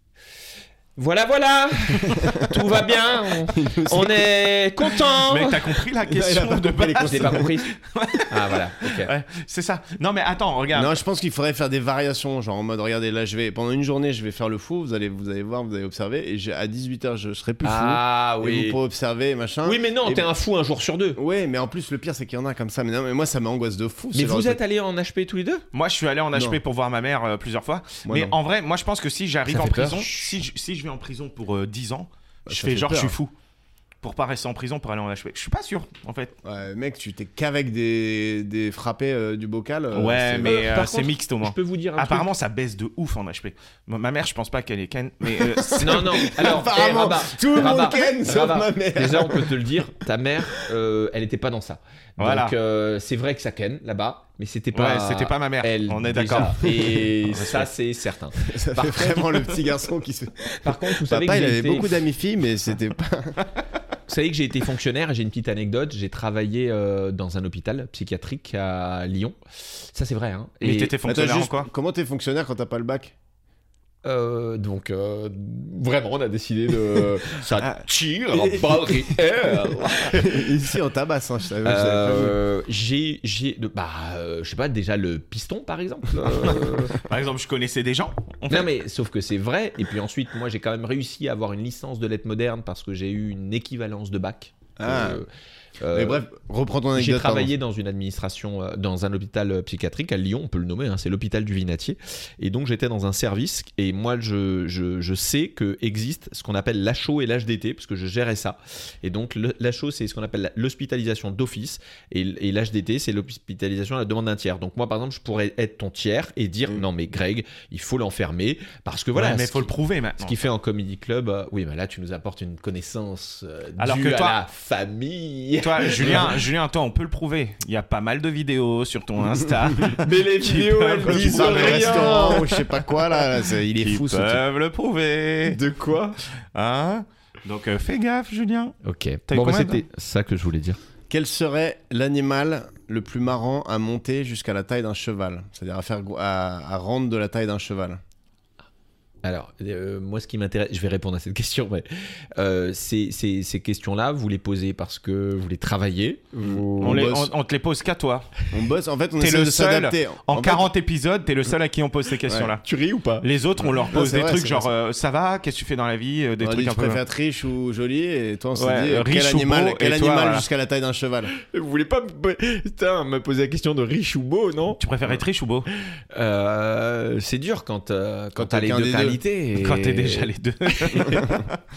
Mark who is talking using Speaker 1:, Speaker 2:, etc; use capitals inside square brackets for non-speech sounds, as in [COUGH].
Speaker 1: Voilà, voilà. Tout va bien. On, on est content.
Speaker 2: Mec, t'as
Speaker 1: [LAUGHS]
Speaker 2: compris la question
Speaker 3: pas
Speaker 2: de
Speaker 3: compris les
Speaker 2: base
Speaker 1: Je l'ai pas compris. Ah voilà. ok.
Speaker 2: Ouais, c'est ça. Non, mais attends, regarde.
Speaker 3: Non, je pense qu'il faudrait faire des variations, genre en mode regardez, là je vais pendant une journée, je vais faire le fou, vous allez vous allez voir, vous allez observer et j'ai- à 18h je serai plus fou
Speaker 1: Ah
Speaker 3: et vous
Speaker 1: oui.
Speaker 3: pourrez observer machin.
Speaker 1: Oui, mais non,
Speaker 3: Et-
Speaker 1: t'es un fou un jour sur deux.
Speaker 3: Ouais, mais en plus le pire c'est qu'il y en a comme ça. Mais non, mais moi ça m'angoisse de fou. ce
Speaker 1: Mais
Speaker 3: genre
Speaker 1: vous
Speaker 3: de
Speaker 1: êtes
Speaker 3: truc.
Speaker 1: allés en HP tous les deux
Speaker 2: Moi, je suis allé en HP
Speaker 3: Non.
Speaker 2: pour voir ma mère euh, plusieurs fois.
Speaker 3: Moi,
Speaker 2: mais
Speaker 3: non.
Speaker 2: en vrai, moi, je pense que si j'arrive
Speaker 1: Ça
Speaker 2: en
Speaker 1: fait peur. Bah,
Speaker 2: prison, si je, si je vais en prison pour euh, 10 ans, je
Speaker 3: ça
Speaker 2: fais
Speaker 3: fait
Speaker 2: genre
Speaker 3: peur.
Speaker 2: je suis fou. Pour pas rester en prison pour aller en HP. Je suis pas sûr, en fait.
Speaker 3: Ouais, mec, tu t'es qu'avec des des frappés euh, du bocal. euh,
Speaker 2: ouais,
Speaker 3: c'est-
Speaker 2: mais
Speaker 1: Euh,
Speaker 2: euh,
Speaker 1: par
Speaker 2: c'est
Speaker 1: contre,
Speaker 2: mixte au
Speaker 1: Je
Speaker 2: moins.
Speaker 1: peux vous dire un
Speaker 2: Apparemment, ça baisse de ouf en HP. Ma ma mère, je pense pas qu'elle est ken, mais
Speaker 1: [LAUGHS]
Speaker 2: euh, c'est-
Speaker 1: truc. Non, non. Alors, eh,
Speaker 3: Apparemment,
Speaker 1: Rabat,
Speaker 3: tout le monde
Speaker 1: Rabat,
Speaker 3: ken sauf
Speaker 1: Rabat.
Speaker 3: ma mère.
Speaker 1: Déjà, on peut te le dire, ta mère, euh, elle n'était pas dans ça.
Speaker 2: Voilà.
Speaker 1: Donc, euh, c'est vrai que ça ken là-bas, mais c'était
Speaker 2: ouais,
Speaker 1: pas.
Speaker 2: c'était pas ma mère.
Speaker 1: Elle,
Speaker 2: On est
Speaker 1: déjà.
Speaker 2: d'accord. [LAUGHS]
Speaker 1: Et ça, c'est certain.
Speaker 3: [LAUGHS] Ça
Speaker 1: Par
Speaker 3: fait vraiment le petit garçon qui se.
Speaker 1: Par contre, vous savez, que
Speaker 3: Papa, il
Speaker 1: j'ai
Speaker 3: avait
Speaker 1: été-
Speaker 3: beaucoup d'amis filles, mais c'était pas.
Speaker 1: vous savez que j'ai été fonctionnaire et j'ai une petite anecdote. J'ai travaillé euh, dans un hôpital psychiatrique à Lyon. Ça, c'est vrai. Hein.
Speaker 2: Mais
Speaker 1: Et-
Speaker 2: t'étais
Speaker 3: Attends,
Speaker 2: fonctionnaire en
Speaker 3: juste,
Speaker 2: quoi
Speaker 3: comment t'es fonctionnaire quand t'as pas le bac [LAUGHS]
Speaker 1: Euh, donc, euh, vraiment, on a décidé
Speaker 2: [LAUGHS]
Speaker 1: de.
Speaker 2: Ah.
Speaker 1: [LAUGHS] Ça tire à la barrière.
Speaker 3: Ici on tabasse, hein, je savais. je savais pas.
Speaker 1: Euh, J'ai. j'ai- de- Bah, euh, je sais pas, déjà le piston, par exemple.
Speaker 2: [LAUGHS]
Speaker 1: Euh,
Speaker 2: Par exemple, je connaissais des gens. en fait.
Speaker 1: Non mais sauf que c'est vrai. Et puis ensuite, moi j'ai quand même réussi à avoir une licence de lettres modernes parce que j'ai eu une équivalence de bac.
Speaker 3: Ah.
Speaker 1: Euh, euh,
Speaker 3: Mais bref, reprends ton anecdote.
Speaker 1: j'ai travaillé dans une administration, euh, dans un hôpital euh, psychiatrique à Lyon, on peut le nommer, hein, c'est l'hôpital du Vinatier. Et donc j'étais dans un service et moi je, je, je sais que existe ce qu'on appelle l'HO et l'HDT parce que je gérais ça. Et donc le- l'HO c'est ce qu'on appelle la- l'hospitalisation d'office et, l- et l'HDT c'est l'hospitalisation à la demande d'un tiers. Donc moi par exemple je pourrais être ton tiers et dire
Speaker 3: Mm.
Speaker 1: non mais Greg il faut l'enfermer parce que
Speaker 2: Ouais,
Speaker 1: voilà.
Speaker 2: mais
Speaker 1: ce
Speaker 2: faut le
Speaker 1: qui-
Speaker 2: prouver
Speaker 1: ce
Speaker 2: maintenant.
Speaker 1: qu'il fait en comedy club, euh, oui, mais là tu nous apportes une connaissance euh,
Speaker 2: Alors
Speaker 1: due
Speaker 2: que
Speaker 1: à
Speaker 2: toi-
Speaker 1: la famille.
Speaker 3: [LAUGHS]
Speaker 2: Toi, Julien, Julien, toi, on peut le prouver. Il y a pas mal de vidéos sur ton Insta.
Speaker 1: Mais les
Speaker 2: Qui
Speaker 1: vidéos,
Speaker 2: peuvent
Speaker 1: elles
Speaker 2: le
Speaker 1: disent
Speaker 3: Dans les
Speaker 1: rien.
Speaker 3: restaurants ou je sais pas quoi là, là, c'est- [LAUGHS] il est
Speaker 2: qui
Speaker 3: fou ce type.
Speaker 2: peuvent le prouver.
Speaker 1: De quoi
Speaker 2: Hein Donc euh, fais gaffe, Julien.
Speaker 1: Ok.
Speaker 2: T'as eu
Speaker 1: Bon, bah,
Speaker 2: combien,
Speaker 1: c'était ça que je voulais dire.
Speaker 3: Quel serait l'animal le plus marrant à monter jusqu'à la taille d'un cheval C'est-à-dire à faire gro- à, à rendre de la taille d'un cheval.
Speaker 1: Alors, euh, moi, ce qui m'intéresse, je vais répondre à cette question, mais euh, ces, ces- ces questions-là, vous les posez parce que vous les travaillez. vous-
Speaker 2: On, les-
Speaker 3: bosse.
Speaker 2: on- on te les pose qu'à toi.
Speaker 3: On bosse, en fait, on
Speaker 2: T'es
Speaker 3: essaie
Speaker 2: le
Speaker 3: de
Speaker 2: seul
Speaker 3: s'adapter.
Speaker 2: En,
Speaker 3: fait,
Speaker 2: 40 épisodes, t'es le seul à qui on pose ces questions-là.
Speaker 1: Tu ris ou pas
Speaker 2: Les autres, on leur pose
Speaker 3: c'est
Speaker 2: des
Speaker 3: vrai,
Speaker 2: trucs
Speaker 3: c'est
Speaker 2: genre
Speaker 3: vrai,
Speaker 2: euh, ça va, qu'est-ce que tu fais dans la vie, Euh, des
Speaker 3: on a dit,
Speaker 2: trucs un
Speaker 3: tu
Speaker 2: peu.
Speaker 3: préfères être riche ou joli et toi on s'est
Speaker 2: Ouais,
Speaker 3: dit euh,
Speaker 2: riche
Speaker 3: quel
Speaker 2: ou
Speaker 3: animal,
Speaker 2: beau, et
Speaker 3: quel
Speaker 2: toi,
Speaker 3: animal
Speaker 2: voilà.
Speaker 3: jusqu'à la taille d'un cheval.
Speaker 1: Vous voulez pas me... Putain, me poser la question de riche ou beau, non
Speaker 2: Tu préfères être riche ou beau
Speaker 1: Euh, C'est dur quand, euh, quand,
Speaker 3: Quand
Speaker 1: t'as les
Speaker 3: aucun
Speaker 1: deux
Speaker 3: des deux.
Speaker 2: [LAUGHS]
Speaker 1: qualités. et-
Speaker 2: Quand t'es déjà
Speaker 3: [LAUGHS]
Speaker 2: les deux.
Speaker 1: [LAUGHS]